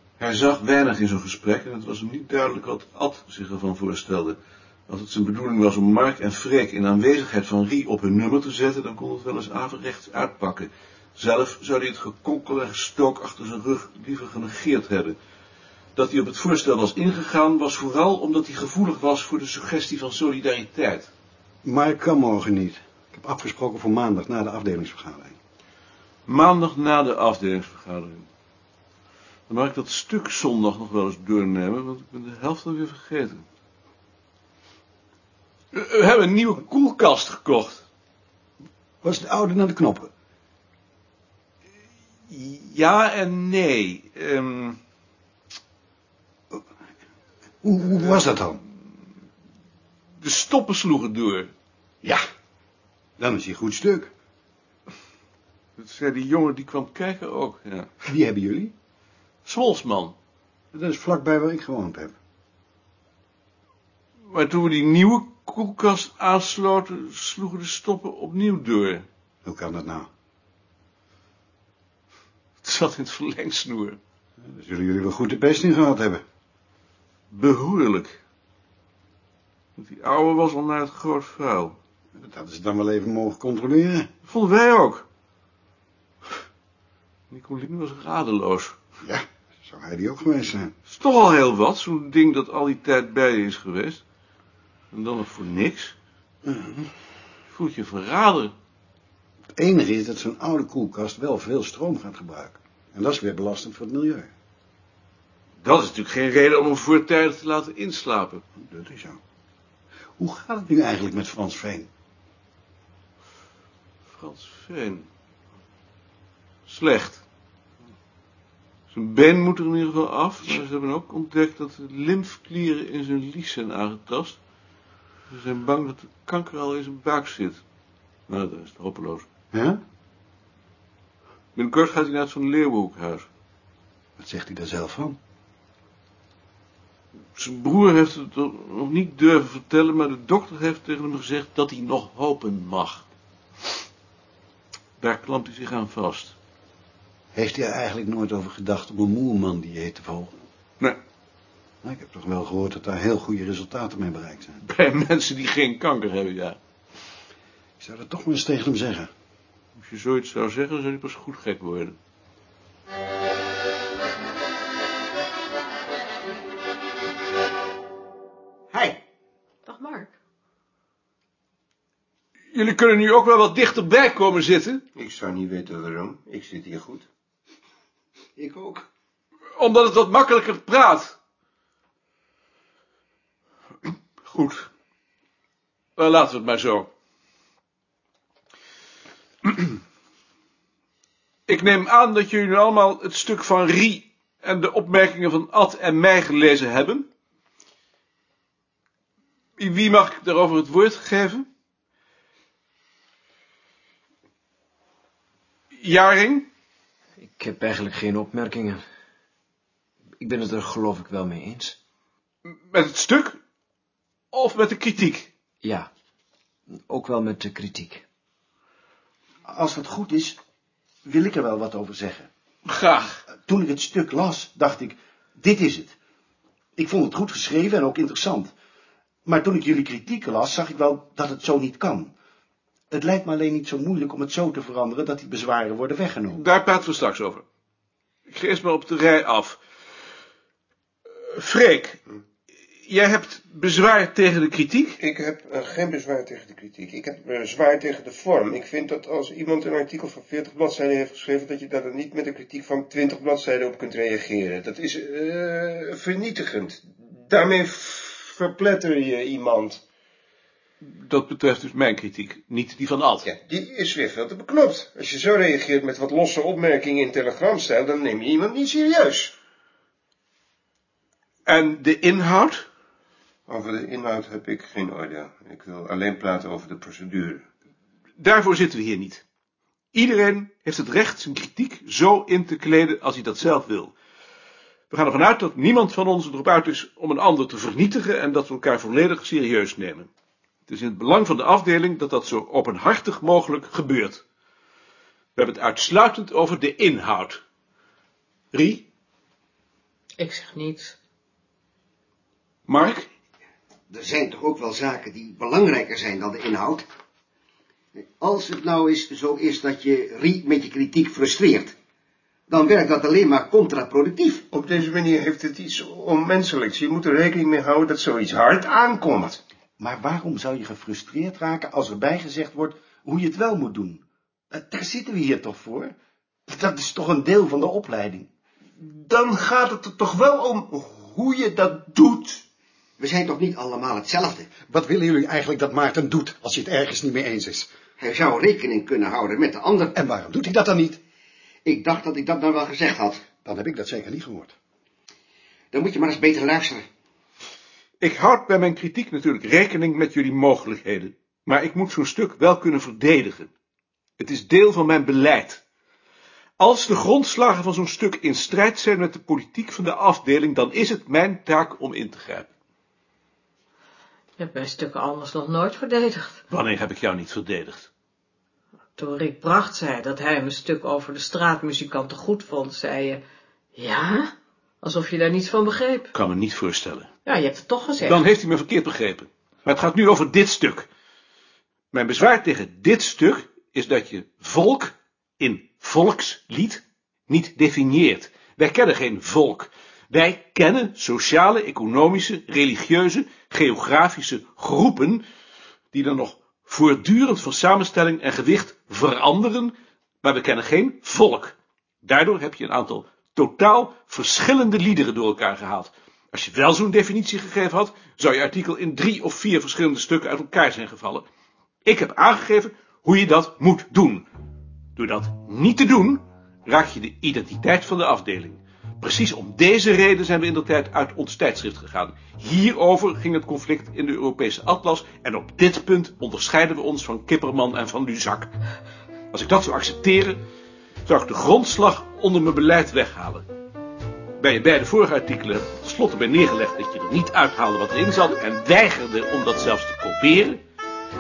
Hij zag weinig in zo'n gesprek en het was hem niet duidelijk wat Ad zich ervan voorstelde. Als het zijn bedoeling was om Mark en Freek in aanwezigheid van Rie op hun nummer te zetten, dan kon het wel eens averechts uitpakken. Zelf zou hij het gekonkel en gestook achter zijn rug liever genegeerd hebben. Dat hij op het voorstel was ingegaan, was vooral omdat hij gevoelig was voor de suggestie van solidariteit. Maar ik kan morgen niet. Ik heb afgesproken voor maandag na de afdelingsvergadering. Maandag na de afdelingsvergadering. Dan mag ik dat stuk zondag nog wel eens doornemen, want ik ben de helft alweer vergeten. We hebben een nieuwe koelkast gekocht. Was de oude naar de knoppen? Ja en nee. Ehm, Hoe, hoe was dat dan? de stoppen sloegen door. Ja, dan is hij goed stuk. Dat zei die jongen die kwam kijken ook, ja. Wie hebben jullie? Zwolsman. Dat is vlakbij waar ik gewoond heb. Maar toen we die nieuwe koelkast aansloten, sloegen de stoppen opnieuw door. Hoe kan dat nou? Het zat in het verlengsnoer. Dan zullen jullie wel goed de pest in gehad hebben. Behoorlijk. Want die oude was al naar het groot vuil. Dat hadden ze dan wel even mogen controleren. Dat vonden wij ook. Nicolien was radeloos. Ja, zou hij die ook geweest zijn. is toch al heel wat, zo'n ding dat al die tijd bij je is geweest. En dan nog voor niks. Je voelt je verraden. Het enige is dat zo'n oude koelkast wel veel stroom gaat gebruiken. En dat is weer belastend voor het milieu. Dat is natuurlijk geen reden om hem voortijdig te laten inslapen. Dat is zo. Hoe gaat het nu eigenlijk met Frans Veen? Frans Veen. Slecht. Zijn been moet er in ieder geval af, maar ze hebben ook ontdekt dat de lymfklieren in zijn lies zijn aangetast. Ze zijn bang dat de kanker al in zijn buik zit. Nou, dat is hopeloos. Ja? Binnenkort gaat hij naar het Van Leeuwenhoekhuis. Wat zegt hij daar zelf van? Zijn broer heeft het nog niet durven vertellen, maar de dokter heeft tegen hem gezegd dat hij nog hopen mag. Daar klampt hij zich aan vast. Heeft hij er eigenlijk nooit over gedacht om een moerman-dieet te volgen? Nee, Nou, ik heb toch wel gehoord dat daar heel goede resultaten mee bereikt zijn. bij mensen die geen kanker hebben, ja. Ik zou dat toch maar eens tegen hem zeggen. Als je zoiets zou zeggen, zou hij pas goed gek worden. Jullie kunnen nu ook wel wat dichterbij komen zitten, Ik zou niet weten waarom. Ik zit hier goed. Ik ook. omdat het wat makkelijker praat. Goed. Dan laten we het maar zo. Ik neem aan dat jullie nu allemaal het stuk van Rie en de opmerkingen van Ad en mij gelezen hebben. Wie- Wie mag ik daarover het woord geven? Jaring? Ik heb eigenlijk geen opmerkingen. Ik ben het er geloof ik wel mee eens. Met het stuk? Of met de kritiek? Ja, ook wel met de kritiek. Als dat goed is, wil ik er wel wat over zeggen. Graag. Toen ik het stuk las, dacht ik, dit is het. Ik vond het goed geschreven en ook interessant. Maar toen ik jullie kritiek las, zag ik wel dat het zo niet kan. Het lijkt me alleen niet zo moeilijk om het zo te veranderen dat die bezwaren worden weggenomen. Daar praten we straks over. Ik ga eerst maar op de rij af. Eh, Freek, jij hebt bezwaar tegen de kritiek? Ik heb eh, geen bezwaar tegen de kritiek. Ik heb bezwaar tegen de vorm. Ik vind dat als iemand een artikel van 40 bladzijden heeft geschreven, dat je daar dan niet met een kritiek van 20 bladzijden op kunt reageren. Dat is eh, vernietigend. Daarmee verpletter je iemand. Dat betreft dus mijn kritiek, niet die van Ad. Ja, die is weer veel te beknopt. Als je zo reageert met wat losse opmerkingen in telegramstijl, dan neem je iemand niet serieus. En de inhoud? Over de inhoud heb ik geen oordeel. Ik wil alleen praten over de procedure. Daarvoor zitten we hier niet. Iedereen heeft het recht zijn kritiek zo in te kleden als hij dat zelf wil. We gaan ervan uit dat niemand van ons erop uit is om een ander te vernietigen en dat we elkaar volledig serieus nemen. Het is in het belang van de afdeling dat dat zo openhartig mogelijk gebeurt. We hebben het uitsluitend over de inhoud. Rie, Ik zeg niets. Mark, Er zijn toch ook wel zaken die belangrijker zijn dan de inhoud? Als het nou eens zo is dat je Rie met je kritiek frustreert, dan werkt dat alleen maar contraproductief. Op deze manier heeft het iets onmenselijks. Je moet er rekening mee houden dat zoiets hard aankomt. Maar waarom zou je gefrustreerd raken als erbij gezegd wordt hoe je het wel moet doen? Eh, Daar zitten we hier toch voor? Dat is toch een deel van de opleiding? Dan gaat het er toch wel om hoe je dat doet. We zijn toch niet allemaal hetzelfde? Wat willen jullie eigenlijk dat Maarten doet als hij het ergens niet mee eens is? Hij zou rekening kunnen houden met de ander. En waarom doet hij dat dan niet? Ik dacht dat ik dat nou wel gezegd had. Dan heb ik dat zeker niet gehoord. Dan moet je maar eens beter luisteren. Ik houd bij mijn kritiek natuurlijk rekening met jullie mogelijkheden, maar ik moet zo'n stuk wel kunnen verdedigen. Het is deel van mijn beleid. Als de grondslagen van zo'n stuk in strijd zijn met de politiek van de afdeling, dan is het mijn taak om in te grijpen. Je hebt mijn stukken anders nog nooit verdedigd. Wanneer heb ik jou niet verdedigd? Toen Rick Bracht zei dat hij mijn stuk over de straatmuzikanten goed vond, zei je... Ja? Alsof je daar niets van begreep. Kan me niet voorstellen. Ja, je hebt het toch gezegd. Dan heeft hij me verkeerd begrepen. Maar het gaat nu over dit stuk. Mijn bezwaar tegen dit stuk is dat je volk in volkslied niet definieert. Wij kennen geen volk. Wij kennen sociale, economische, religieuze, geografische groepen die dan nog voortdurend van samenstelling en gewicht veranderen, maar we kennen geen volk. Daardoor heb je een aantal totaal verschillende liederen door elkaar gehaald. Als je wel zo'n definitie gegeven had, zou je artikel in drie of vier verschillende stukken uit elkaar zijn gevallen. Ik heb aangegeven hoe je dat moet doen. Door dat niet te doen, raak je de identiteit van de afdeling. Precies om deze reden zijn we in de tijd uit ons tijdschrift gegaan. Hierover ging het conflict in de Europese atlas en op dit punt onderscheiden we ons van Kipperman en van Luzak. Als ik dat zou accepteren, zou ik de grondslag onder mijn beleid weghalen. Bij je beide vorige artikelen tenslotte bij neergelegd dat je er niet uithaalde wat erin zat en weigerde om dat zelfs te proberen.